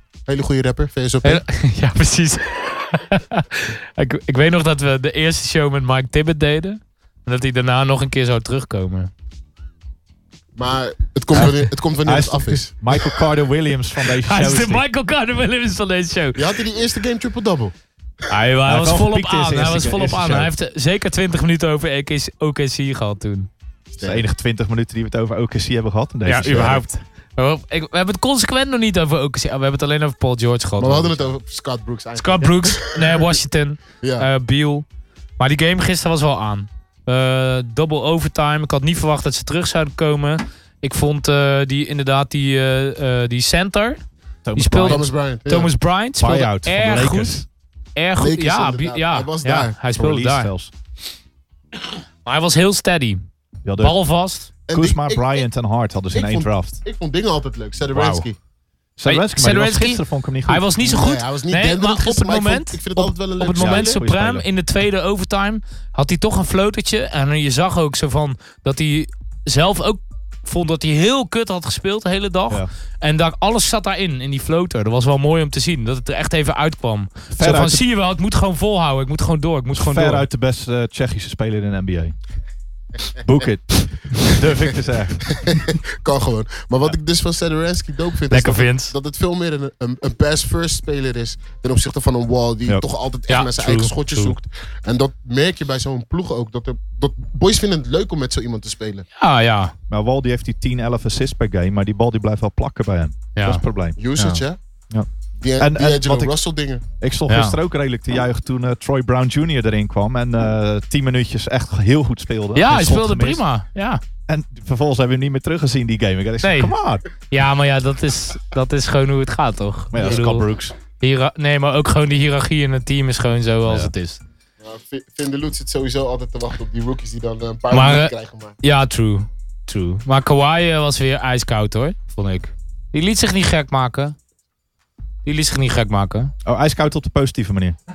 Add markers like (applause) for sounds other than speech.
Hele goede rapper, VSOP. Hele- Ja, precies. (laughs) ik, ik weet nog dat we de eerste show met Mike Tibbet deden. En dat hij daarna nog een keer zou terugkomen. Maar het komt wanneer het, komt wanneer Hij het is af is. Michael Carter Williams van deze Hij show. is is de die. Michael Carter Williams van deze show. Je had in die eerste game triple-double. Hij, hij heeft was wel volop gepiekt in aan. zijn Hij was eerste- volop eerste aan. show. Hij heeft eh, zeker 20 minuten over OKC OKC gehad toen. Dat is de enige 20 minuten die we het over OKC hebben gehad. In deze show. We we hebben het consequent nog niet over OKC. Oh, We hebben het alleen over Paul George gehad. Maar we hadden het over Scott Brooks eigenlijk. Scott Brooks, (laughs) nee, Washington. Ja. eh Biel. Maar die game gisteren was wel aan. Eh double overtime. Ik had niet verwacht dat ze terug zouden komen. Ik vond eh, die, inderdaad die, eh, eh, die center, Thomas speelde- Thomas Bryant. Bryant. ja. Thomas Bryant, speelde buyout van de erg Lakers. goed. Erg goed. Lakers Ja, inderdaad. bi- ja, Hij was ja, daar. hij Voor speelde release daar. zelfs. Maar hij was heel steady. Die hadden Balvast. En Kuzma, ik- ik- Bryant en Hart hadden ze in ik één vond- draft. Ik vond dingen altijd leuk. Sadaransky. Sadaransky, maar die was Sadaransky- gisteren vond ik hem niet goed. Hij was niet zo goed. Nee, hij was niet Nee, denderend maar op gisteren, het maar ik moment, vond- ik vind het op, altijd wel een op het leuke moment speler. Ja, Supreme goeie in de tweede overtime had hij toch een flotertje. En je zag ook zo van dat hij zelf ook vond dat hij heel kut had gespeeld de hele dag. Ja. En daar, alles zat daarin, in die floter. Dat was wel mooi om te zien, dat het er echt even uitkwam. zo van, uit de- zie je wel, ik moet gewoon volhouden. Ik moet gewoon door, ik moet gewoon door. Veruit de beste eh, Tsjechische speler in de NBA. Book it. (laughs) Durf ik te zeggen. Kan gewoon. Maar wat ik dus van Sadaransky dope vind... Lekker is dat, het- Vince. dat het veel meer een, een, een pass-first speler is... ten opzichte van een Wall die Ja. toch altijd echt Ja, naar zijn true, eigen schotjes true. zoekt. En dat merk je bij zo'n ploeg ook. Dat, er, dat boys vinden het leuk om met zo iemand te spelen. Ja, Ah, ja. Maar Wal die heeft die 10, 11 assists per game, maar die bal die blijft wel plakken bij hem. Dat is het probleem. Usage, Ja. hè? Ja. Die, En- die en Angelo wat ik- Russell dingen. Ik stond Ja. gisteren ook redelijk te juichen toen eh, Troy Brown Jr. erin kwam. En eh 10 minuutjes echt heel goed speelde. Ja, Geen hij schot speelde gemist. prima. Ja. En vervolgens hebben we hem niet meer teruggezien die game. Ik dacht, Nee. come on. ja, maar ja, dat is, dat is gewoon hoe het gaat, toch? Maar ja, Ik Scott bedoel, Brooks. hiëra- nee, maar ook gewoon de hiërarchie in het team is gewoon zo als Ja. het is. Ja, Vi- Vindeloet zit sowieso altijd te wachten op die rookies die dan eh, een paar Maar, minuten eh, krijgen. Maar Ja, true. True. Maar Kawhi eh, was weer ijskoud hoor, vond ik. Die liet zich niet gek maken. Die liet zich niet gek maken. Oh, ijskoud op de positieve manier.